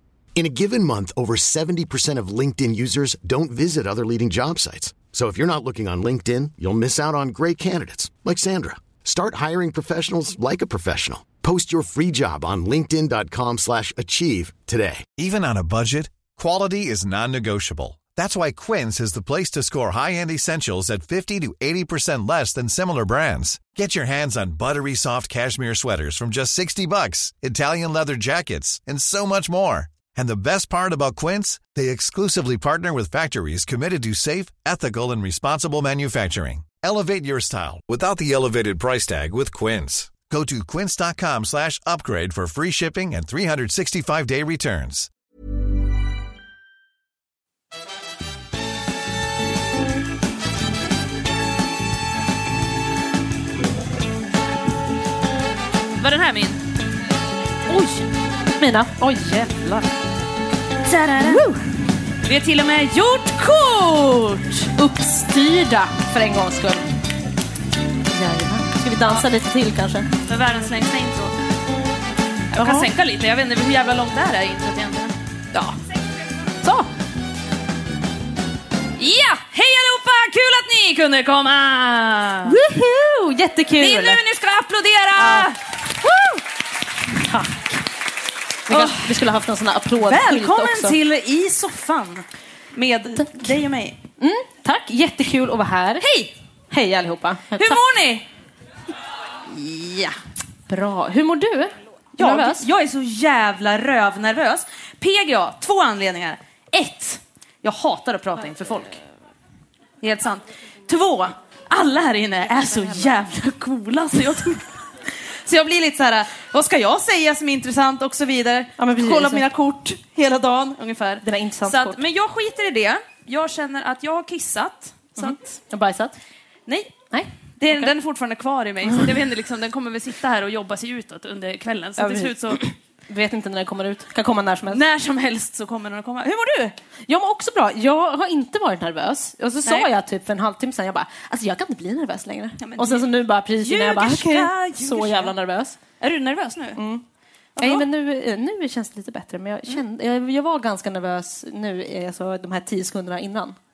In a given month, over 70% of LinkedIn users don't visit other leading job sites. So if you're not looking on LinkedIn, you'll miss out on great candidates like Sandra. Start hiring professionals like a professional. Post your free job on linkedin.com slash achieve today. Even on a budget, quality is non-negotiable. That's why Quince is the place to score high-end essentials at 50 to 80% less than similar brands. Get your hands on buttery soft cashmere sweaters from just 60 bucks, Italian leather jackets, and so much more. And the best part about Quince, they exclusively partner with factories committed to safe, ethical, and responsible manufacturing. Elevate your style without the elevated price tag with Quince. Go to quince.com slash upgrade for free shipping and 365-day returns. Var den här min? Oj! Mina. Oj jävlar. Woo! Vi har till och med gjort kort! Uppstyrda för en gångs skull. Ska vi dansa lite till kanske? Med världens längsta intro. Jag kan Jaha. sänka lite, jag vet inte hur jävla långt det här är introt egentligen. Ja. Så! Ja! Hej allihopa! Kul att ni kunde komma! Woohoo! Jättekul! Det är nu ni ska applådera! Woo! Vi, kanske- vi skulle ha haft en sån här applåd Oh. Välkommen också. till I soffan med dig och mig. Mm, Tack, jättekul att vara här. Hej! Hej allihopa! Hur mår ni? Ja. Bra. Hur mår du? Jag, Nervös? jag är så jävla rövnervös. PGA, två anledningar. Ett, jag hatar att prata inför folk. Det är helt sant. Två, alla här inne är så jävla coola. Så jag, så jag blir lite så här, vad ska jag säga som är intressant och så vidare. Ja, men precis. Kolla på mina kort hela dagen ungefär. Dina intressanta så att, kort. Men jag skiter i det. Jag känner att jag har kissat. Så att, Jag har bajsat? nej, Nej. det, Den är fortfarande kvar i mig, så att jag vet inte, liksom, den kommer väl sitta här och jobba sig utåt under kvällen. Så Ja, till slut precis. så, Vet inte när den kommer ut. Kan komma när som helst. när som helst så kommer den att komma. Hur mår du? Jag mår också bra. Jag har inte varit nervös. Och så sa Nej. jag typ för en halvtimme sedan, jag bara, alltså jag kan inte bli nervös längre. Ja, men och sen så nu bara precis innan jag bara, Ljugerska, okej, så ljugerska. jävla nervös. Är du nervös nu? Mm. Varför Nej, då? men nu, nu känns det lite bättre, men Mm. jag, kände, jag, jag var ganska nervös nu, alltså, de här tio sekunderna innan.